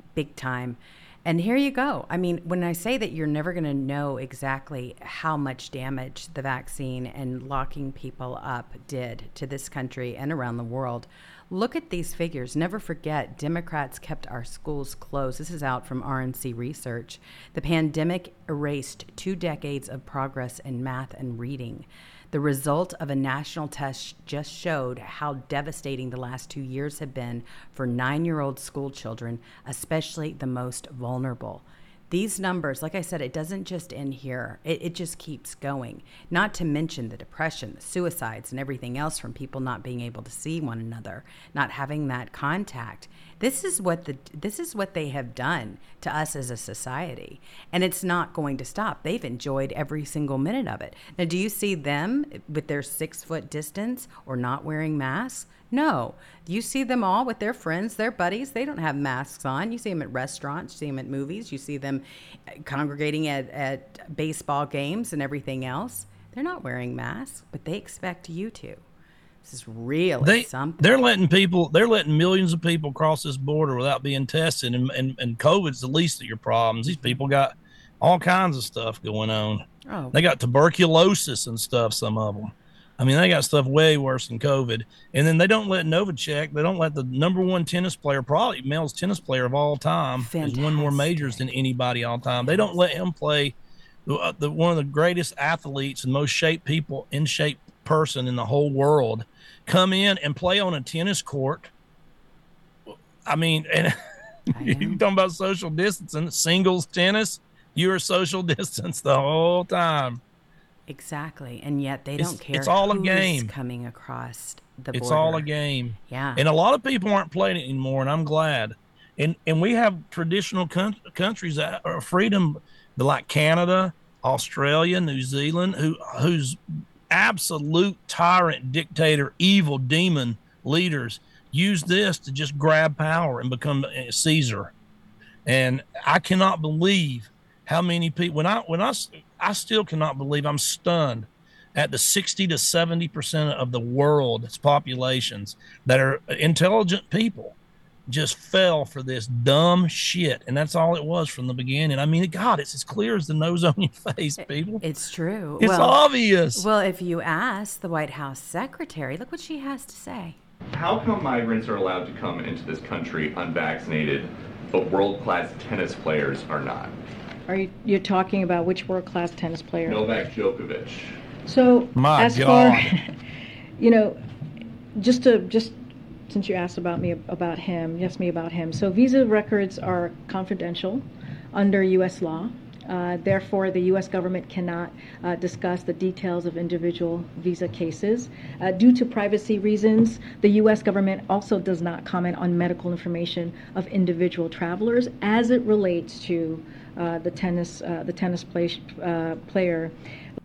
big time. And here you go. I mean, when I say that you're never going to know exactly how much damage the vaccine and locking people up did to this country and around the world, look at these figures. Never forget, Democrats kept our schools closed. This is out from RNC research. The pandemic erased two decades of progress in math and reading. The result of a national test just showed how devastating the last two years have been for nine year old school children, especially the most vulnerable. These numbers, like I said, it doesn't just end here. It, it just keeps going. Not to mention the depression, the suicides, and everything else from people not being able to see one another, not having that contact. This is what the this is what they have done to us as a society, and it's not going to stop. They've enjoyed every single minute of it. Now, do you see them with their six foot distance or not wearing masks? No. You see them all with their friends, their buddies. They don't have masks on. You see them at restaurants, you see them at movies, you see them congregating at, at baseball games and everything else. They're not wearing masks, but they expect you to. This is really they, something. They're letting people, they're letting millions of people cross this border without being tested, and, and, and COVID's the least of your problems. These people got all kinds of stuff going on. Oh. They got tuberculosis and stuff, some of them. I mean, they got stuff way worse than COVID. And then they don't let Novacek, they don't let the number one tennis player, probably male's tennis player of all time, has won more majors than anybody all time. They don't let him play the, uh, the one of the greatest athletes and most shape people, in shape person in the whole world, come in and play on a tennis court. I mean, and you talking about social distancing, singles tennis, you are social distance the whole time. Exactly, and yet they don't care. it's all a game. coming across the It's border. all a game. Yeah. And a lot of people aren't playing it anymore, and I'm glad. And and we have traditional coun- countries that are freedom, like Canada, Australia, New Zealand, who whose absolute tyrant, dictator, evil demon leaders use this to just grab power and become Caesar. And I cannot believe how many people when I when I I still cannot believe I'm stunned at the 60 to 70 percent of the world's populations that are intelligent people just fell for this dumb shit and that's all it was from the beginning i mean god it's as clear as the nose on your face people It's true. it's well, obvious well, if you ask the White House secretary, look what she has to say. How come migrants are allowed to come into this country unvaccinated, but world-class tennis players are not? Are you, you're talking about which world-class tennis player? Novak Djokovic. So My as God. far, you know, just to just since you asked about me about him, you asked me about him. So visa records are confidential under U.S. law. Uh, therefore, the U.S. government cannot uh, discuss the details of individual visa cases. Uh, due to privacy reasons, the U.S. government also does not comment on medical information of individual travelers as it relates to uh, the tennis uh, the tennis play, uh, player